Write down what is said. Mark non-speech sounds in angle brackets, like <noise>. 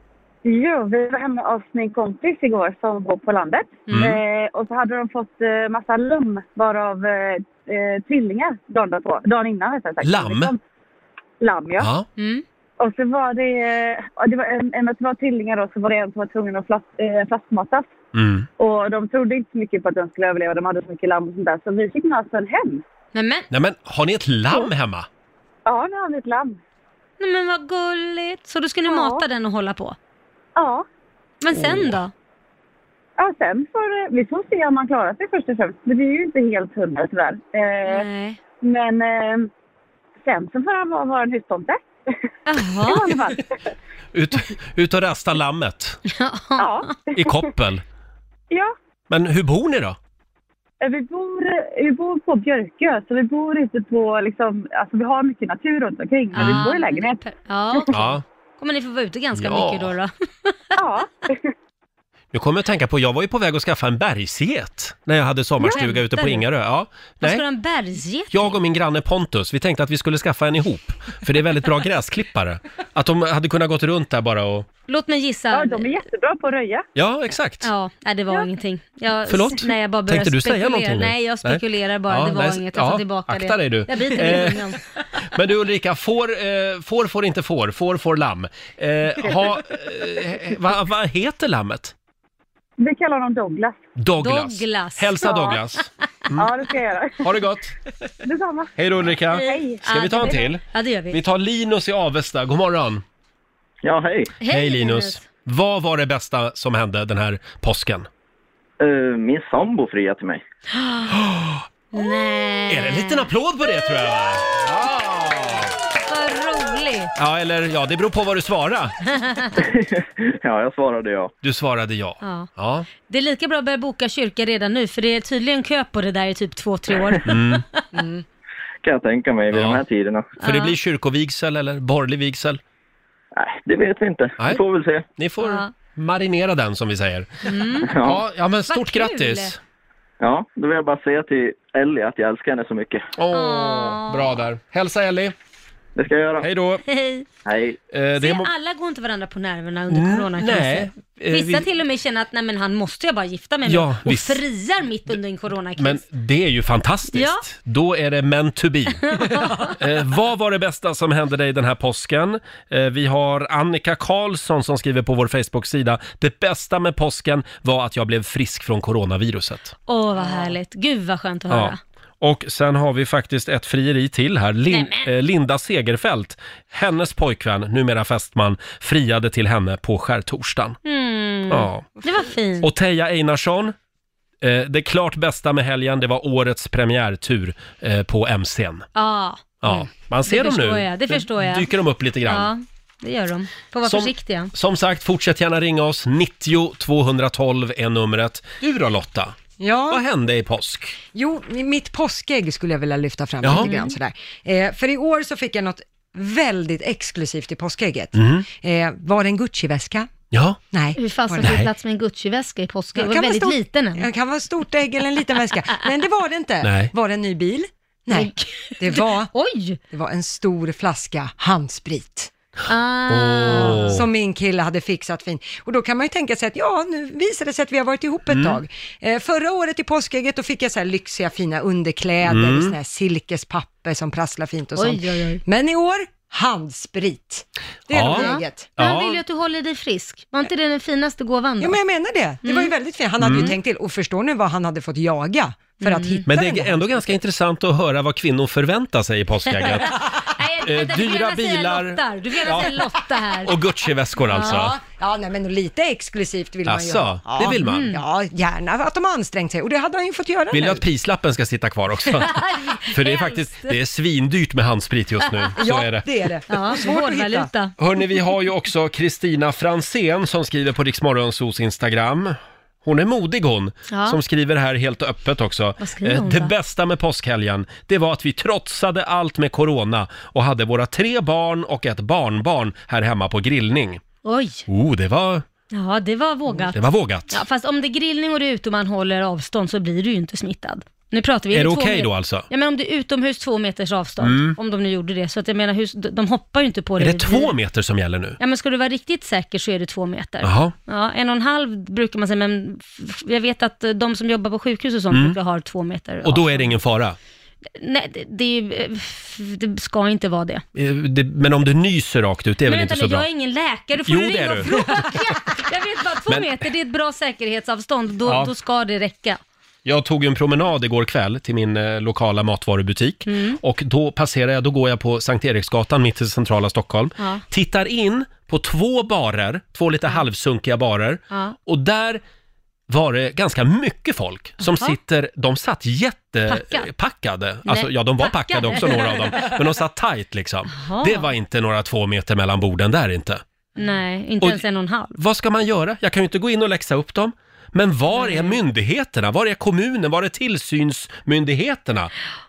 Jo, vi var hemma hos min kompis igår som bor på landet. Eh, och så hade de fått eh, massa lamm, varav eh, eh, tvillingar dagen, därpå- dagen innan. rättare sagt. Liksom. Lamm? Lamm, ja. Ja. Mm. Och så var det, eh, ja, det var en, en att det var tvillingar då, så var det en som var tvungen att flas, eh, flaskmatas. Mm. Och de trodde inte så mycket på att den skulle överleva, de hade så mycket lamm och sånt där. Så vi fick med oss den hem. Nej men, Nej men, har ni ett lamm hemma? Ja, nu har vi ett lamm. nej men vad gulligt. Så då ska ni Ja. mata den och hålla på. Ja. Men sen då? Ja, sen får eh, vi får se om man klarar sig först och främst. Men det är ju inte helt hundra tyvärr. Eh, Nej. men eh, sen så får han vara vara en hustomte. I Jaha. alla fall. Ut, ut och rasta lammet Ja. i koppel. ja. Men hur bor ni då? Eh, Vi bor, vi bor på Björkö, så vi bor inte på liksom, alltså vi har mycket natur runt omkring, men vi bor i lägenhet. Ah, Ja, okej. Ja. Kommer ni få vara ute ganska Ja. mycket då? då? Ja, Nu kommer jag att tänka på, jag var ju på väg att skaffa en bergsget när jag hade sommarstuga Skämtar ute på du? Ingarö. Ja. Vad Ska Nej. du ha en bergsget? Jag och min granne Pontus, vi tänkte att vi skulle skaffa en ihop. För det är väldigt bra gräsklippare. Att de hade kunnat gått runt där bara och... Låt mig gissa. ja, de är jättebra på att röja. Ja, exakt. Ja, nej, det var ingenting. Jag, Förlåt? Nej, jag bara började Tänkte du säga spekulera. någonting nu? Nej, jag spekulerar Nej. bara. Ja, det var nej, inget. Jag tar ja, tillbaka det. akta dig du. Jag biter Eh. i tungan. Men du Ulrika, får, eh, får, får inte får, får, får lamm. Eh, ha, eh, vad vad heter lammet? Vi kallar honom Douglas. Douglas. Douglas. Hälsa Ja. Douglas. Ja, det ska jag göra. Ha det gott. Detsamma. Hej då Ulrika. Hej. Ska vi ta en till? Ja, det gör vi. Vi tar Linus i Avesta. God morgon. Ja, hej. Hej Linus. Vad var det bästa som hände den här påsken? Eh, min sambo friade till mig. <laughs> Nej, Är det en liten applåd på det tror jag? va? vad roligt. Ja, eller ja, det beror på vad du svarar. ja, jag svarade ja. Du svarade ja. Ja. Ja, Det är lika bra att börja boka kyrka redan nu, för det är tydligen kö på det där i typ två, tre år. Mm. Kan jag tänka mig vid Ja. de här tiderna. för det blir kyrkovigsel eller borgerlig vigsel. Nej, det vet vi inte. Nej. Vi får väl se. Ni får Ja. marinera den som vi säger. Ja. Ja, ja men stort kul. grattis! ja, då vill jag bara säga till Ellie att jag älskar henne så mycket. Åh, bra där. Hälsa Ellie! Det ska jag göra. Hej då! Eh, <laughs> Hej. Hej. det är Se, mo- alla går inte varandra på nerverna under Mm, coronakrisen. nej. Eh, Vissa vi- till och med känner att nej men han måste jag bara gifta mig med Ja, och visst. friar mitt under en coronakris. men det är ju fantastiskt. Ja. Då är det meant to <laughs> be. eh, vad var det bästa som hände dig den här påsken? Eh, vi har Annika Karlsson som skriver på vår Facebook-sida. Det bästa med påsken var att jag blev frisk från coronaviruset. Åh vad härligt, gud vad skönt att höra. Och sen har vi faktiskt ett frieri till här. Lin- Nämen. eh, Linda Segerfält, hennes pojkvän, numera fästman, friade till henne på skärtorsdagen. Mm, Ja. Det var fint. Och Teija Einarsson, eh, det klart bästa med helgen, det var årets premiärtur eh, på MCn. ja, Ja, man ser dem förstår nu. jag, Mm. det Nu förstår jag. dyker de upp lite grann. ja, det gör de. Får vara Som- försiktiga. Som sagt, fortsätt gärna ringa oss. 90 212 är numret. Du då Lotta, vad Ja, hände i påsk? jo, mitt påskägg skulle jag vilja lyfta fram Jaha. lite grann sådär. Eh, för i år så fick jag något väldigt exklusivt i påskägget. Mhm. Eh, var det en Gucci-väska? Ja, Nej. Hur var fasen det- får Nej. du plats med en Gucci-väska i påsk? Det Det var kan vara väldigt stort- liten än. Det kan vara ett stort ägg eller en <laughs> liten väska. Men det var det inte. Nej. Var det en ny bil? Nej. Det var, Oj! det var en stor flaska handsprit. Ah. Som min kille hade fixat fint. Och då kan man ju tänka sig att ja, nu visar det sig att vi har varit ihop ett Mm. tag. Eh, förra året i påskägget då fick jag så här lyxiga fina underkläder Mm. och sån här silkespapper som prasslar fint och Oj, sånt. oj, oj. Men i år, handsprit. Det är Ja. nog läget. Men han Ja. vill ju att du håller dig frisk. Var inte det den finaste gåvan då? Jo, men jag menar det. Det var Mm. ju väldigt fint. Han hade ju tänkt till. Och förstår nu vad han hade fått jaga för Mm. att hitta Mm. Men det den där är ändå ganska intressant att höra vad kvinnor förväntar sig i <laughs> påskägget. Nej, Eh, vänta, du får dyra gärna säga bilar. Lottar. Du får gärna Ja. säga Lotta här. Och Gucci-väskor alltså. Ja, ja nej, men lite exklusivt vill man ju Asså, ha. Ja. det vill Mm. man. Ja, gärna att de har ansträngt sig och det hade han ju fått göra Vill nu. du att prislappen ska sitta kvar <laughs> också? För det är faktiskt, det är svindyrt med handsprit just nu. Så ja, är det. det är det. Ja, Svårt att hitta. hårdvaluta. Hörni, vi har ju också Kristina Fransén som skriver på Riksmorgonsos Instagram. Hon är modig hon, Ja. som skriver här helt öppet också. Vad skriver Eh, hon det då? bästa med påskhelgen, det var att vi trotsade allt med corona och hade våra tre barn och ett barnbarn här hemma på grillning. Oj, Oh, det var, ja det var vågat. det var vågat. Ja, fast om det är grillning och du är ute och man håller avstånd så blir du ju inte smittad. Nu pratar vi Är det två okej meter- då alltså? Mm. Ja men om du är utomhus två meters avstånd, om de nu gjorde det. Så att jag menar, hur, de- de hoppar ju inte på Är dig. det två meter som gäller nu? Ja men ska du vara riktigt säker så är det två meter. Jaha. Ja, en och en halv brukar man säga, men f- jag vet att eh, de som jobbar på sjukhus och sånt brukar ha två meter Mm. Och då är det ingen fara? Nej, det, det, är ju- eh, f- det ska inte vara det. Eh, det, men om du nyser rakt ut, det är väl men inte så nu, bra? jag är ingen läkare, du får Jo, du det är ringa och du. fråga. <laughs> Jag vet bara, två Men- meter, det är ett bra säkerhetsavstånd, då, Ja. då ska det räcka. Jag tog ju en promenad igår kväll till min eh, lokala matvarubutik Mm. och då passerar jag, då går jag på Sankt Eriksgatan mitt i centrala Stockholm. Ja. Tittar in på två barer, två lite halvsunkiga barer Ja. och där var det ganska mycket folk som Jaha. sitter, de satt Packad. jättepackade. Packade. Alltså, Nej, ja, de var packade. packade. också några av dem, men de satt tajt liksom. Jaha. Det var inte några två meter mellan borden där inte. Nej, inte Och- ens en och en halv. Vad ska man göra? Jag kan ju inte gå in och läxa upp dem. Men var är myndigheterna? Var är kommunen? Var är tillsynsmyndigheterna?